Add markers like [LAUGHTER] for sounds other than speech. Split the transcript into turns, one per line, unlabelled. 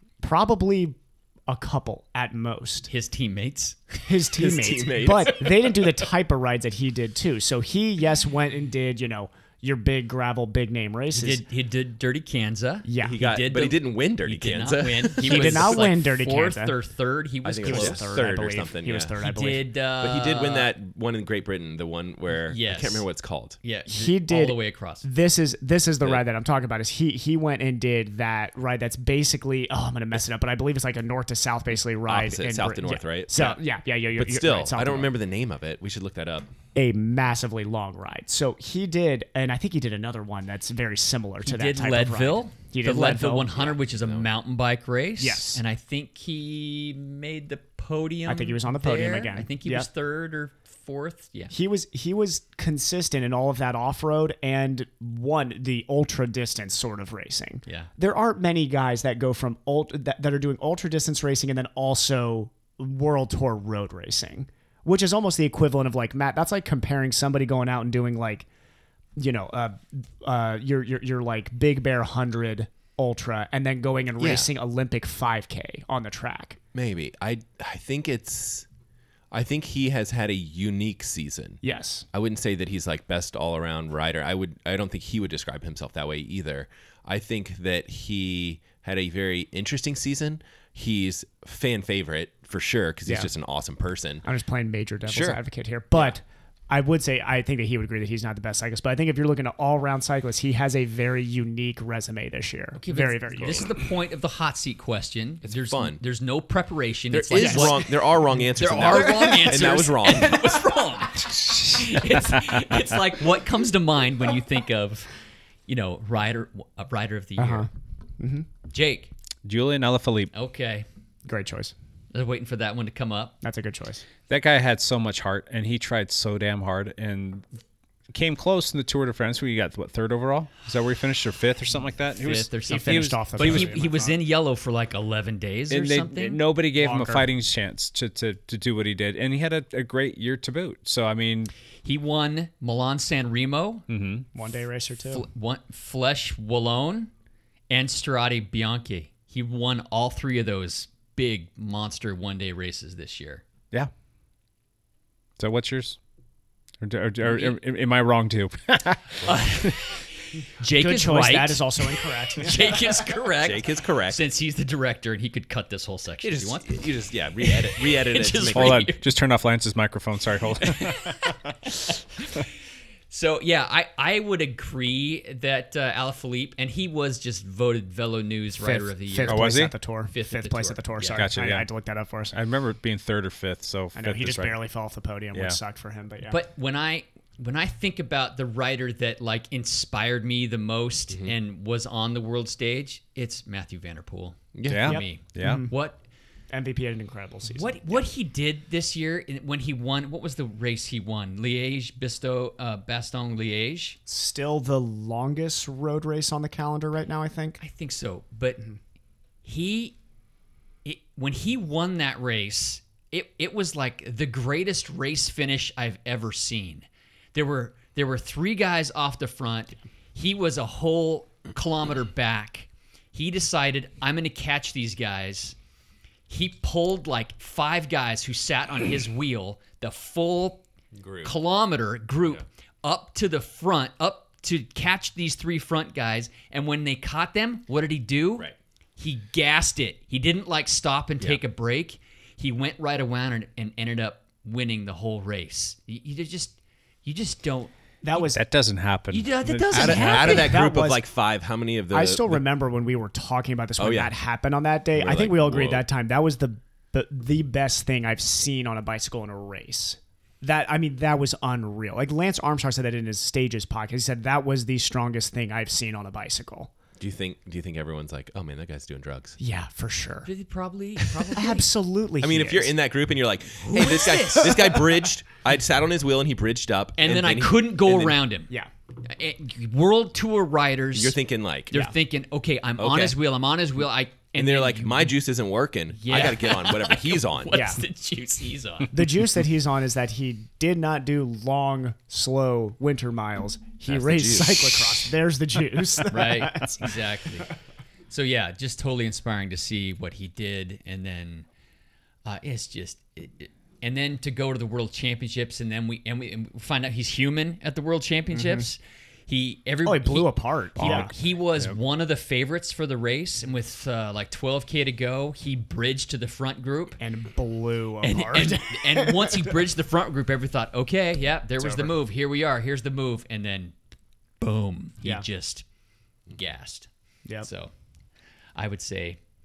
Probably a couple at most.
His teammates.
His teammates,
teammates.
but they didn't do the type of rides that he did too. So he, yes, went and did you know your big gravel, big name
He
races.
did, he did Dirty Kansas.
yeah,
he got,
did
but he
the-
didn't win Dirty
He did
Kansas. [LAUGHS]
not win. [LAUGHS] He,
did
was
not
like
win Dirty
fourth
Kansas.
or third. He was
think
he
it
was
close.
yeah.
third,
third
I
or
believe.
something,
He was
yeah.
third, I
He
believe.
did. Uh,
But he did win that one in Great Britain, the one where I
yes.
can't remember what it's called.
Yeah.
he
just
did
all the way across.
This is this is the ride that I'm talking about. Is he he went and did that ride that's basically oh I'm gonna mess it up, but I believe it's like a north to south basically ride
Opposite,
in
south
Brit-
to north,
yeah.
right?
So
Yeah.
yeah, yeah, yeah. You're,
But
you're
still,
right, south
I
to
don't
north.
remember the name of it. We should look that up.
a massively long ride. So he did, and I think he did another one that's very similar to
He
that
did
type
Leadville.
of ride. He
the
did
Leadville 100, which is a mountain bike race.
Yes.
And I think he made the podium.
I think he was on the podium
there.
again.
I think he
Yeah.
was third or fourth. Yeah.
He was he was consistent in all of that off road and won the ultra distance sort of racing.
Yeah.
there aren't many guys that go from ult- that, that are doing ultra distance racing and then also world tour road racing, which is almost the equivalent of like Matt. That's like comparing somebody going out and doing like, you know, uh, uh, your your your like Big Bear hundred ultra and then going and
Yeah.
racing Olympic five k on the track.
Maybe I. I think it's. I think he has had a unique season.
Yes,
I wouldn't say that he's like best all around rider. I would I don't think he would describe himself that way either. I think that he had a very interesting season. He's fan favorite for sure because he's
Yeah.
just an awesome person.
I'm just playing major devil's
Sure.
advocate here, but. I would say I think that he would agree that he's not the best cyclist, but I think if you're looking at all-round cyclists, he has a very unique resume this year.
Okay, but
very, very. Unique.
This is the point of the hot seat question. It's there's,
fun.
There's no preparation.
There
it's like,
is
what-
wrong. There are [LAUGHS] wrong answers.
There
and that
are
was-
wrong answers.
and that was wrong.
[LAUGHS] that
[LAUGHS]
was wrong. it's, it's like what comes to mind when you think of, you know, rider a rider of the year.
Uh-huh. Mm-hmm.
Jake.
Julian Alaphilippe.
Okay.
Great choice.
I was waiting for that one to come up.
That's a good choice.
That guy had so much heart, and he tried so damn hard, and came close in the Tour de France. Where he got what third overall? Is that where he finished, or fifth, or something like that? He was-
Fifth or something.
finished off the
but he,
podium,
he
I
was
thought.
in yellow for like 11 days or
and they,
something.
nobody gave him
Longer.
a fighting chance to, to, to do what he did, and he had a, a great year to boot. So I mean,
He won Milan San Remo,
One day racer too.
Fle- one, Flesh Wallone, and Strade Bianchi. He won all three of those big monster one day races this year.
yeah. So what's yours? Or, or, or- or- am I wrong too? [LAUGHS]
Jake
good
is
choice.
right.
That is also incorrect.
[LAUGHS] Jake is correct.
Jake is correct.
Since he's the director and he could cut this whole section
You
if he
just,
wants.
[LAUGHS] you just yeah re-edit re-edit it.
It's
to
just
make
all
it- [LAUGHS]
Hold
[LAUGHS]
on, just turn off Lance's microphone. Sorry, hold. on. [LAUGHS]
So yeah, I, I would agree that uh, Alaphilippe and he was just voted Velo News Rider of the Year.
Fifth
Oh,
place
was he?
at the tour.
Fifth
Fifth,
at the
place
tour.
at the tour.
Yeah.
Sorry,
Gotcha,
I,
yeah.
I had to look that up for us.
I
I,
remember it being third or fifth. So
know
fifth
he
is
just
right.
barely fell off the podium,
Yeah.
which sucked for him. But yeah,
But when I when I think about the writer that like inspired me the most
Mm-hmm.
and was on the world stage, it's Matthew Vanderpool.
Yeah,
For me.
yeah.
What
MVP had an incredible season.
what what he did this year in- when he won? What was the race he won? Liège, Bisto, uh, Bastogne, Liège.
Still the longest road race on the calendar right now, I think.
I think so. But he, it, when he won that race, it, it was like the greatest race finish I've ever seen. There were there were three guys off the front. He was a whole kilometer back. He decided I'm going to catch these guys. He pulled like five guys who sat on his wheel the full kilometer group up to the front, up to catch these three front guys. And when they caught them, what did he do?
Right.
He gassed it. He didn't like stop and take a break. He went right around and, and ended up winning the whole race. You, you just, you just don't.
That was.
That doesn't happen.
You, that doesn't
Out of,
happen.
out of that
That
group of
was-
like five, how many of the
I still
the- Oh,
remember when we were talking about this when
yeah.
that happened on that day.
were
I think
like,
we all agreed
whoa.
that time. That was the, the the best thing I've seen on a bicycle in a race. That I mean, that was unreal. Like Lance Armstrong said that in his stages podcast. He said that was the strongest thing I've seen on a bicycle.
Do you think? Do you think everyone's like, oh man, that guy's doing drugs?
Yeah, for sure.
[LAUGHS]
Probably, probably.
Absolutely.
I mean,
he
if you're
is.
in that group and you're like,
Who
hey, this
is
guy,
this?
this guy bridged. I sat on his wheel and he bridged up,
and, then, I
he-
couldn't go
and then-
around him.
Yeah.
Eh, World tour riders.
You're thinking like,
They're
Yeah.
thinking, okay, I'm on
Okay.
his wheel. I'm on his wheel. I and,
and they're like, my juice isn't working. I got to get on whatever he's on.
What's [LAUGHS] the juice he's on?
the juice that he's on is that he did not do long, slow winter miles. He
That's the
raced
juice.
cyclocross. There's
[LAUGHS]
the juice.
right. [LAUGHS] Exactly. So yeah, just totally inspiring to see what he did, and then uh, it's just, it, it- and then to go to the World Championships, and then we and we, and we find out he's human at the World Championships. He every
Oh, he blew apart.
He,
Yeah.
he was one of the favorites for the race, and with uh, like 12k to go, he bridged to the front group
and blew
and,
apart.
and, and once he bridged the front group, everyone thought, okay, yeah, there was the move. Here we are. Here's the move. And then, boom, he
Yeah.
just gassed.
Yep.
So I would say